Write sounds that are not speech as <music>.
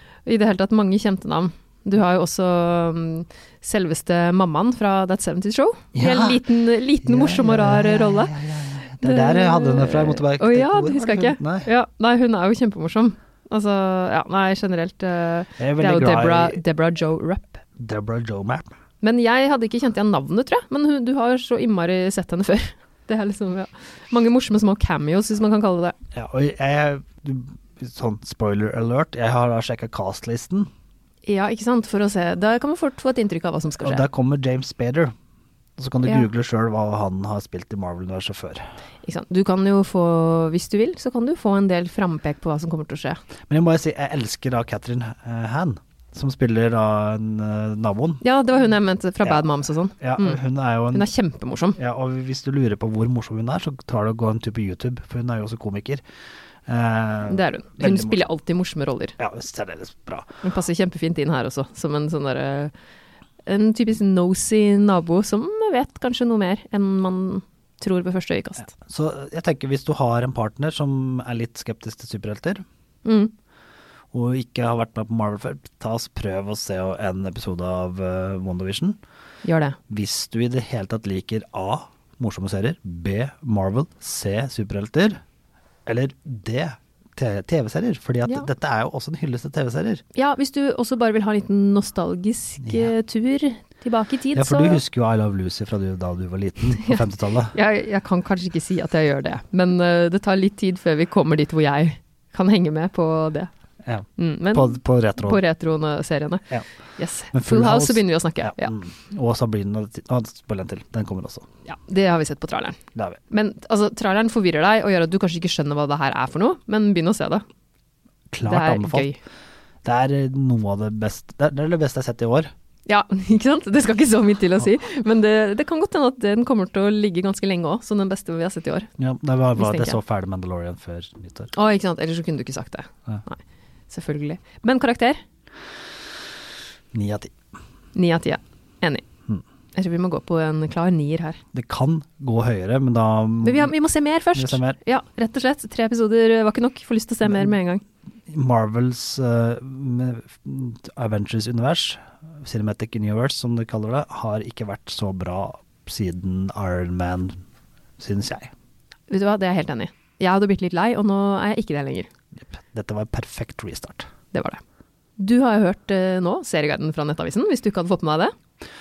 I det hele tatt mange kjente navn. Du har jo også mm, selveste mammaen fra That 70's Show. Ja. En liten, liten Ja, morsom og ja, rar ja, ja, rolle. ja, Eh, ja, ja. Det er der jeg hadde henne fra. Jeg måtte bare Å ja, tenke, hvor det var husker det jeg hun- Nei. ikke. Ja, nei, hun er jo kjempemorsom. Altså, ja, nei, generelt Jeg eh, er Det er veldig jo Deborah, glad i Deborah Jo Rupp. Deborah Jo Mapp. Men jeg hadde ikke kjent igjen navnet, tror jeg. Men hun, du har så innmari sett henne før. <laughs> Det er liksom, ja. Mange morsomme små cameos, hvis man kan kalle det det. Ja, og jeg, sånn spoiler alert, jeg har sjekka castlisten, Ja, ikke sant. For å se. Da kan man fort få et inntrykk av hva som skal og skje. der kommer James Spader. Og så kan du Ja. google sjøl hva han har spilt i Marvel-universet før. Ikke sant? Du kan jo få, hvis du vil, så kan du få en del frampek på hva som kommer til å skje. Men jeg må jo si, jeg elsker da Catherine eh, Han, som spiller da en, eh, naboen. Ja, det var hun jeg mente fra Ja. Bad Moms og sånn. Ja, Hun er jo en Hun er kjempemorsom. Ja, og hvis du lurer på hvor morsom hun er, så tar det å gå en tur på YouTube, for hun er jo også komiker. Eh, Det er hun. veldig Hun morsom. spiller alltid morsomme roller. Ja, særdeles bra. Hun passer kjempefint inn her også, som en sånn derre En typisk nosy nabo som vet kanskje noe mer enn man tror ved første øyekast. Så jeg tenker hvis du har en partner som er litt skeptisk til superhelter, Mm. og ikke har vært med på Marvel før, ta oss prøv å se en episode av eh, WandaVision. Gjør det. Hvis du i det hele tatt liker A. Morsomme serier. B. Marvel. C. Superhelter. Eller D. T- TV-serier. Fordi at Ja. dette er jo også en hyllest til TV-serier. Ja, hvis du også bare vil ha en liten nostalgisk eh, tur tilbake i tid, Ja, for så du husker jo I Love Lucy fra du, da du var <laughs> liten, på 50-tallet. jeg, jeg kan kanskje ikke si at jeg gjør det, men eh, det tar litt tid før vi kommer dit hvor jeg kan henge med på det. Ja. Mm, men På, på retro. på retroene-seriene. Ja. Yes. Men Full Full House, House- så begynner vi å snakke. Ja. Ja. Mm. Og Sabrina Nå spiller den til. Den kommer også. ja, Det har vi sett på traileren. Det er vi. Men altså, traileren forvirrer deg og gjør at du kanskje ikke skjønner hva det her er for noe, men begynn å se det. Klart Det er anbefalt. gøy. Det er eh, noe av det beste Det er- det er det beste jeg har sett i år. Ja, <laughs> ikke sant? Det skal ikke så mye til å si, men det, det kan godt hende at den kommer til å ligge ganske lenge òg, som den beste vi har sett i år. Ja, det var, var at jeg Mistenker så ferdig Mandalorian før nyttår. Å, ikke sant? Ellers så kunne du ikke sagt det. Ja. Nei, selvfølgelig. Men karakter? Ni av ti. Ni av ti. ja. Enig. Hmm. Jeg tror vi må gå på en klar nier her. Det kan gå høyere, men da Men vi, har, vi må se mer først. Hmm. Vi må se mer. Ja, rett og slett. Tre episoder var ikke nok. Får lyst til å se mer med en gang. Marvels eh, med- Avengers-univers, Cinematic Universe som de kaller det, har ikke vært så bra siden Iron Man, syns jeg. Vet du hva, det er jeg helt enig i. Jeg hadde blitt litt lei, og nå er jeg ikke det lenger. Dette var perfekt restart. Det var det. Du har jo hørt eh, nå Serieguiden fra Nettavisen, hvis du ikke hadde fått med deg det.